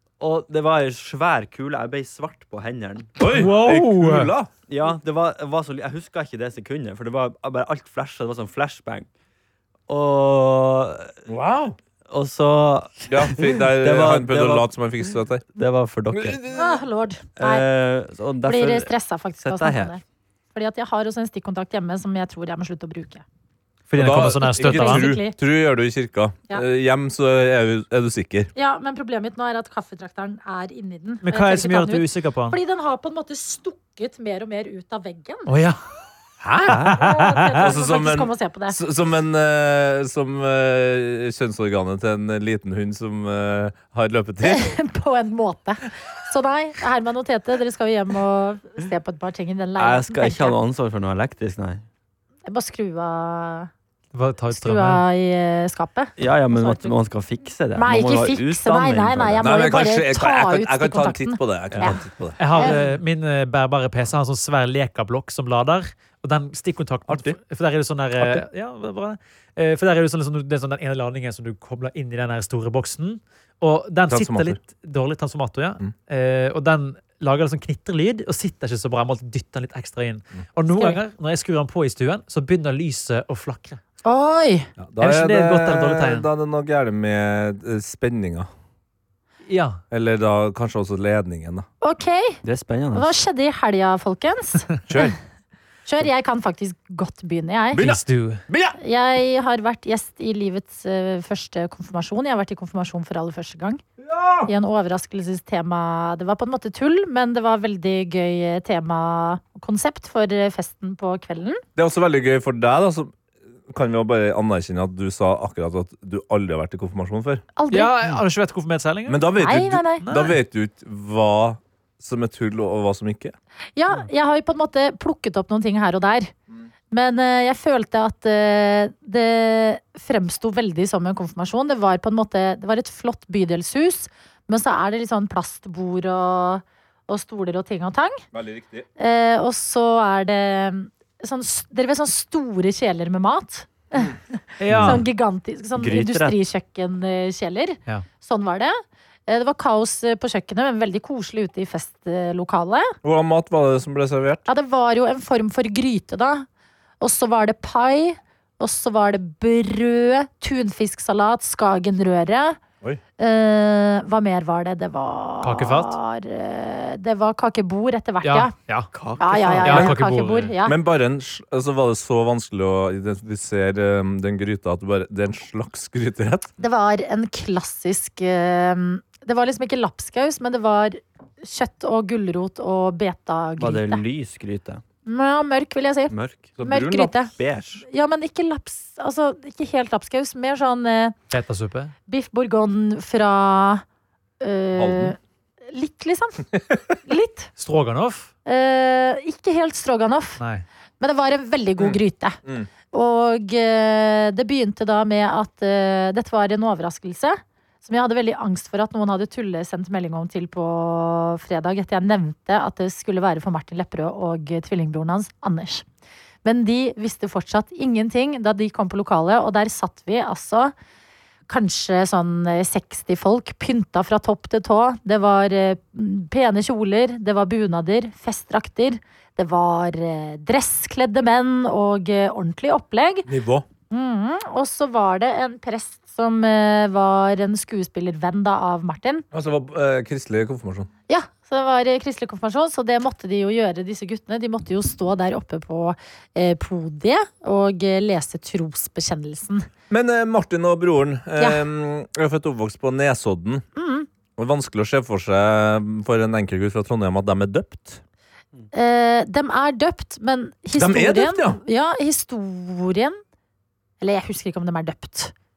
Og det var ei svær kule. Jeg ble svart på hendene. Oi, Wow. ei kula. Ja, det var, det var så, li- jeg huska ikke det sekundet, for det var bare alt flasha. Det var sånn flashbang. Og, Wow. og så Ja, fy- der, Det var- han prøvde det var- å late som han fikk støt der. Det var for dere. Åh, lord. Nei. Eh, så og Blir derfor, stressa faktisk av å Sett deg snakke om her. det. Fordi at jeg har også en stikkontakt hjemme som jeg tror jeg må slutte å bruke. Fordi det Da- kommer sånne her støt av ikke hverandre. han. tru, tru gjør du i kirka. Ja. Eh, Hjem så er du, er du sikker. Ja, Men problemet mitt nå er at kaffetrakteren er inni den. Jeg Men hva tør er det som ikke ta gjør den at du er ut. usikker på han? Fordi den har på en måte stukket mer og mer ut av veggen. Å ja. Altså, som en- Kom og se på det. S som en, eh, som eh, kjønnsorganet til en liten hund som eh, har løpetid. På en måte. Så nei, Herman og Tete, dere skal jo hjem og se på et par ting i den leiligheten. jeg skal ikke ha tenker jeg. noe ansvar for noe elektrisk, nei. Bare skru av, Bare ta ut skru strømmen. av i eh, skapet. Ja, ja, men at noen skal fikse det. Nei, Man må ikke jo ha fikse. Nei, nei, utdanning for nei. Jeg må det. Nei, men jo jeg kan bare ikke- jeg kan- ta jeg kan- ut Jeg kan ta en titt stikkontakten. på det. Jeg kan ta en titt på det. Jeg har eh, min eh, bærbare PC har en sånn svær lekablokk som lader. Og den stikkontakten Artig. For der er det sånn der eh, Ja, hva- hva er det? Eh, For der er det sånn, liksom, det er sånn den ene ladningen som du kobler inn i den her store boksen. Og den Transformator. Mm. sitter litt dårlig transformator, ja. Eh, Og den lager en sånn knitrelyd og sitter ikke så bra. Jeg må alltid dytte den litt ekstra inn. Mm. Og noen Skrur. ganger når jeg skrur den på i stuen, så begynner lyset å flakre. Oi! Ja, Er ikke det et godt eller dårlig tegn? Eh, da er det noe galt med eh, spenninga. Ja. Eller da kanskje også ledningen. Da. Ok, Det er spennende. hva skjedde i helga, folkens? Kjør! Kjør, jeg kan faktisk godt begynne, Begynn, jeg. da. Please do. Jeg har vært gjest i livets eh, første konfirmasjon. Jeg har vært i konfirmasjon for aller første gang. I en overraskelsestema. Det var på en måte tull, men det var veldig gøy eh, tema konsept for eh, festen på kvelden. Det er også veldig gøy for deg, da, som kan vi jo bare anerkjenne at du sa akkurat at du aldri har vært i konfirmasjon før. Aldri. Ja, jeg har ikke vært hvorfor med et særling. Men da vet, du, Nei, nei, nei. da vet du ikke hva som er tull, og hva som ikke. Ja, jeg har jo på en måte plukket opp noen ting her og der. Mm. Men eh, jeg følte at eh, det fremsto veldig som en konfirmasjon. Det var på en måte, det var et flott bydelshus, men så er det litt sånn plastbord og, og stoler og ting og tang. Veldig riktig. Eh, og så er det sånn, s- dere vet sånn store kjeler med mat? Ja. Sånn gigantisk sånn Gryterett. industrikjøkkenkjeler. Ja. Sånn var det. Eh, Det var kaos eh, på kjøkkenet, men veldig koselig ute i festlokalet. Hvordan mat var det som ble servert? Ja, det var jo en form for gryte, da. Og så var det pai. Og så var det brød, tunfisksalat, Skagenrøre. Oi. Eh, hva mer var det? Det var Kakefat? eh, Det var kakebord etter hvert, Ja. ja. ja. Ja, ja, ja, ja, Ja, kakebord. kakebord. Ja. Men bare en, sl- altså var det så vanskelig å identifisere um, den gryta at du bare, det er en slags gryterett? Det var en klassisk eh, Det var liksom ikke lapskaus, men det var kjøtt og gulrot og Var det betagryte. lys gryte? Ja, mørk, vil jeg si. Mørk? Så Mørk brun, da. gryte. Beige? Ja, men ikke laps... Altså, ikke helt lapskaus. Mer sånn eh, Fetasuppe. biff bourgogne fra eh, Halden. Litt, liksom. Litt. Stroganoff? Eh, ikke helt stroganoff, Nei. men det var en veldig god gryte. Mm. Og eh, det begynte da med at eh, dette var en overraskelse. Som jeg hadde veldig angst for at noen hadde tullesendt melding om til på fredag. Etter jeg nevnte at det skulle være for Martin Lepperød og eh, tvillingbroren hans, Anders. Men de visste fortsatt ingenting da de kom på lokalet, og der satt vi altså kanskje sånn eh, 60 folk, pynta fra topp til tå. Det var eh, pene kjoler, det var bunader, festdrakter. Det var eh, dresskledde menn og eh, ordentlig opplegg. Nivå. Mhm. Og så var det en prest som eh, var en skuespillervenn da, av Martin. Altså det var eh, kristelig konfirmasjon. Ja, så det var eh, kristelig konfirmasjon, så det måtte de jo gjøre, disse guttene. De måtte jo stå der oppe på eh, podiet og eh, lese trosbekjennelsen. Men eh, Martin og broren Ja. Mm. eh, er født og oppvokst på Nesodden. Det er vanskelig å se for seg um, for en enkel gutt fra Trondheim at de er døpt. Eh, dem er døpt, men er historien døpt, ja. historien Eller jeg husker ikke om dem er døpt.